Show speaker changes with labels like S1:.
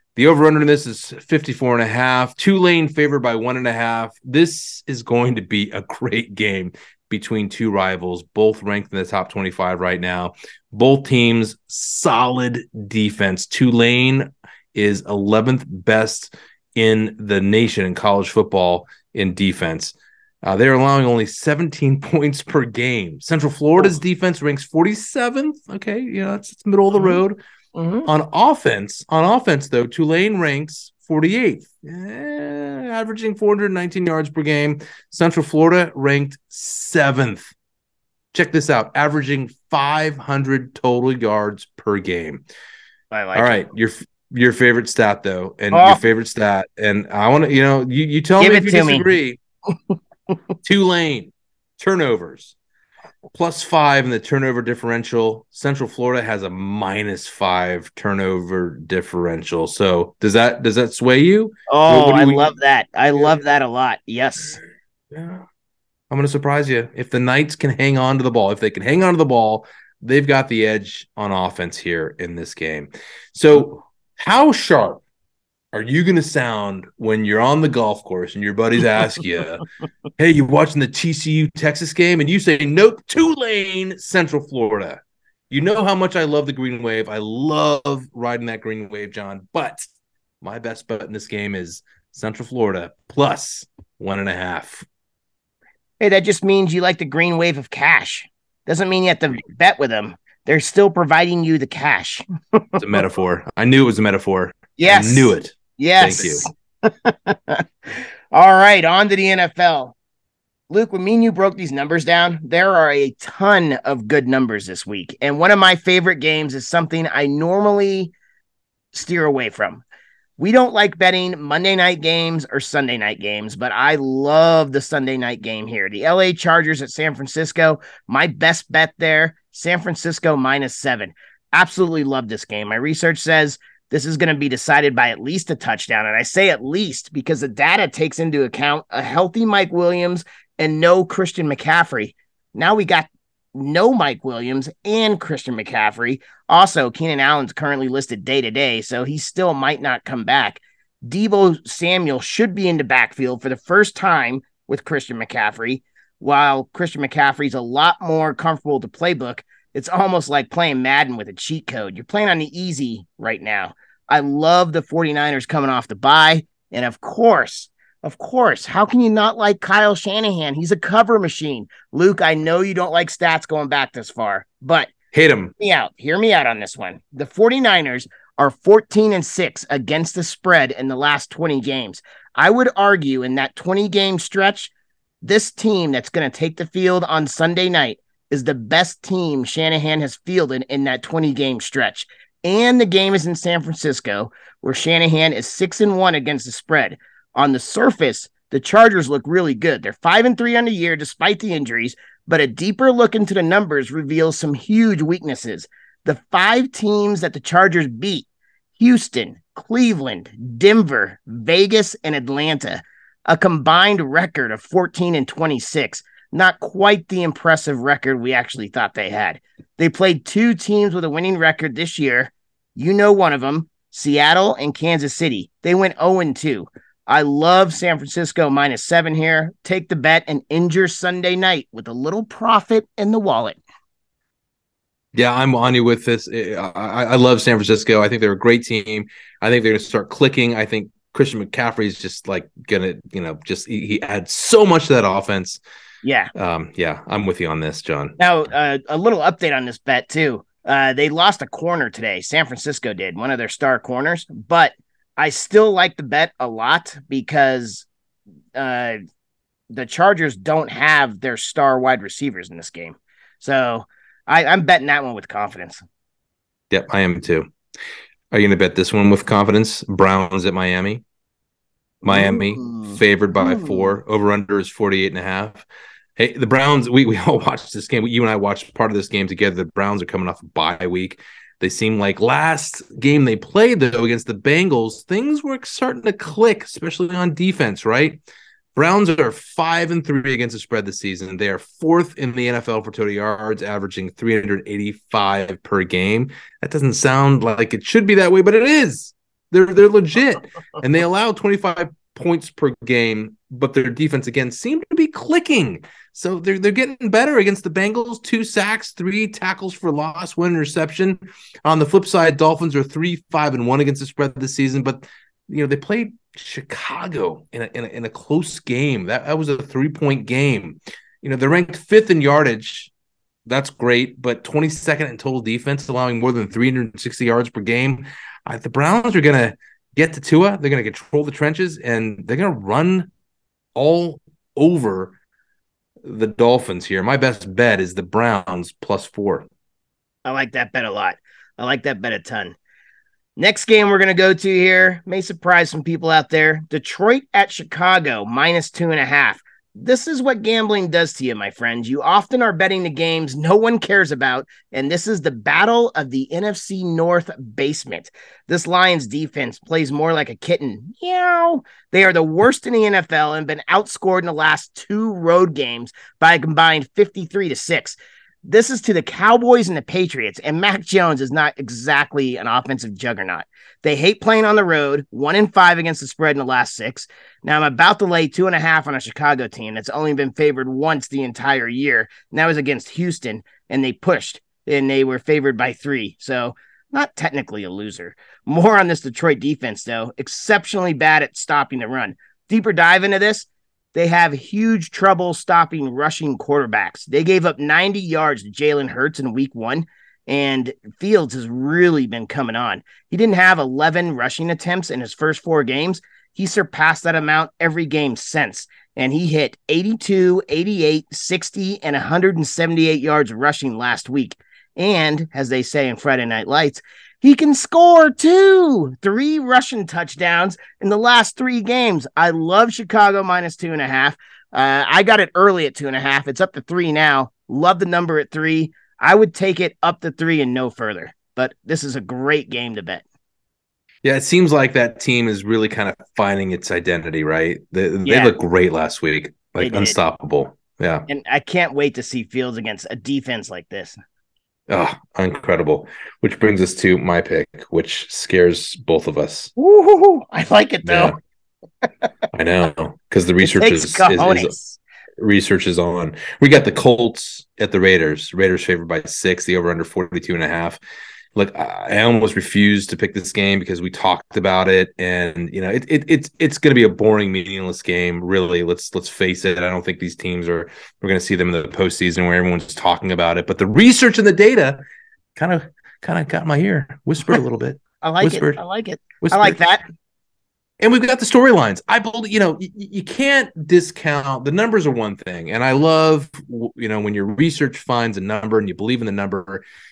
S1: The over under in this is 54 and a half. Tulane favored by one and a half. This is going to be a great game between two rivals, both ranked in the top 25 right now. Both teams solid defense. Tulane is 11th best in the nation in college football in defense. Uh, they're allowing only 17 points per game. Central Florida's defense ranks 47th. Okay, you know, it's, it's middle of the mm-hmm. road. Mm-hmm. On offense, on offense though, Tulane ranks 48th, eh, averaging 419 yards per game. Central Florida ranked seventh. Check this out, averaging 500 total yards per game. I like All right, it. your your favorite stat though, and oh. your ah. favorite stat, and I want to, you know, you, you tell Give me if you disagree. Tulane turnovers plus five in the turnover differential. Central Florida has a minus five turnover differential. So does that does that sway you?
S2: Oh, what, what I we... love that. I love that a lot. Yes.
S1: Yeah. I'm going to surprise you. If the Knights can hang on to the ball, if they can hang on to the ball, they've got the edge on offense here in this game. So, how sharp are you going to sound when you're on the golf course and your buddies ask you, "Hey, you watching the TCU Texas game?" and you say, "Nope, Tulane, Central Florida." You know how much I love the green wave. I love riding that green wave, Jon. But my best bet in this game is Central Florida plus one and a half.
S2: Hey, that just means you like the green wave of cash. Doesn't mean you have to bet with them. They're still providing you the cash.
S1: it's a metaphor. I knew it was a metaphor.
S2: Yes.
S1: I knew it.
S2: Yes. Thank you. All right, on to the NFL. Luke, when me and you broke these numbers down, there are a ton of good numbers this week. And one of my favorite games is something I normally steer away from. We don't like betting Monday night games or Sunday night games, but I love the Sunday night game here. The LA Chargers at San Francisco, my best bet there, San Francisco minus seven. Absolutely love this game. My research says this is going to be decided by at least a touchdown. And I say at least because the data takes into account a healthy Mike Williams and no Christian McCaffrey. Now we got no Mike Williams and Christian McCaffrey. Also, Keenan Allen's currently listed day to day, so he still might not come back. Deebo Samuel should be in the backfield for the first time with Christian McCaffrey. While Christian McCaffrey's a lot more comfortable with the playbook, it's almost like playing Madden with a cheat code. You're playing on the easy right now. I love the 49ers coming off the bye. And of course, of course, how can you not like Kyle Shanahan? He's a cover machine. Luke, I know you don't like stats going back this far, but
S1: hit him.
S2: Hear me out. Hear me out on this one. The 49ers are 14 and 6 against the spread in the last 20 games. I would argue in that 20 game stretch, this team that's going to take the field on Sunday night is the best team Shanahan has fielded in that 20 game stretch. And the game is in San Francisco, where Shanahan is 6 and 1 against the spread. On the surface, the Chargers look really good. They're 5 and 3 on the year despite the injuries, but a deeper look into the numbers reveals some huge weaknesses. The five teams that the Chargers beat Houston, Cleveland, Denver, Vegas, and Atlanta a combined record of 14 and 26. Not quite the impressive record we actually thought they had. They played two teams with a winning record this year. You know one of them, Seattle and Kansas City. They went 0 2. I love San Francisco minus seven here. Take the bet and injure Sunday night with a little profit in the wallet.
S1: Yeah, I'm on you with this. I, I, love San Francisco. I think they're a great team. I think they're going to start clicking. I think Christian McCaffrey is just like gonna, you know, just he, he adds so much to that offense.
S2: Yeah.
S1: Um. Yeah, I'm with you on this, Jon.
S2: Now, uh, a little update on this bet too. Uh, they lost a corner today. San Francisco did one of their star corners, but I still like the bet a lot because uh, the Chargers don't have their star wide receivers in this game. So I, I'm betting that one with confidence.
S1: Yep, I am too. Are you going to bet this one with confidence? Browns at Miami. Miami Ooh. favored by Ooh. four. Over under is 48 and a half. Hey, the Browns, we, we all watched this game. You and I watched part of this game together. The Browns are coming off a bye week. They seem like last game they played though against the Bengals, things were starting to click, especially on defense, right? Browns are five and three against the spread this season. They are fourth in the NFL for total yards, averaging 385 per game. That doesn't sound like it should be that way, but it is. They're they're legit, and they allow 25 points per game, but their defense again seemed to be clicking. So they're they're getting better against the Bengals. Two sacks, three tackles for loss, one interception. On the flip side, Dolphins are three, five, and one against the spread this season. But you know they played Chicago in a, in a, in a close game. That that was a three point game. You know they're ranked fifth in yardage. That's great, but 22nd in total defense, allowing more than 360 yards per game. Uh, the Browns are gonna get to Tua. They're gonna control the trenches, and they're gonna run all over the Dolphins here. My best bet is the Browns plus four.
S2: I like that bet a lot. I like that bet a ton. Next game we're going to go to here may surprise some people out there. Detroit at Chicago, minus two and a half. This is what gambling does to you, my friends. You often are betting the games no one cares about, and this is the battle of the NFC North basement. This Lions defense plays more like a kitten. Meow. They are the worst in the NFL and been outscored in the last two road games by a combined 53 to 6. This is to the Cowboys and the Patriots, and Mac Jones is not exactly an offensive juggernaut. They hate playing on the road, one in five against the spread in the last six. Now I'm about to lay two and a half on a Chicago team that's only been favored once the entire year, and that was against Houston, and they pushed and they were favored by three. So not technically a loser. More on this Detroit defense, though, exceptionally bad at stopping the run. Deeper dive into this, they have huge trouble stopping rushing quarterbacks. They gave up 90 yards to Jalen Hurts in week one, and Fields has really been coming on. He didn't have 11 rushing attempts in his first four games. He surpassed that amount every game since, and he hit 82, 88, 60, and 178 yards rushing last week. And as they say in Friday Night Lights, he can score two, three Russian touchdowns in the last three games. I love Chicago minus two and a half. Uh, I got it early at two and a half. It's up to three now. Love the number at three. I would take it up to three and no further. But this is a great game to bet.
S1: Yeah, it seems like that team is really kind of finding its identity, right? They, yeah. they looked great last week, like unstoppable. Yeah.
S2: And I can't wait to see Fields against a defense like this.
S1: Oh, incredible. Which brings us to my pick, which scares both of us.
S2: Woo-hoo-hoo. I like it though.
S1: Yeah. I know. Because the research is, is, is research is on. We got the Colts at the Raiders. Raiders favored by six, the over under 42 and a half. Look, I almost refused to pick this game because we talked about it, and you know, it, it it's it's going to be a boring, meaningless game. Really, let's let's face it. I don't think these teams are. We're going to see them in the postseason where everyone's talking about it, but the research and the data kind of kind of got my ear whispered a little bit.
S2: I like
S1: Whispered.
S2: it. I like it. I like that.
S1: And we've got the storylines. I believe, you know, you, you can't discount the numbers are one thing. And I love, you know, when your research finds a number and you believe in the number.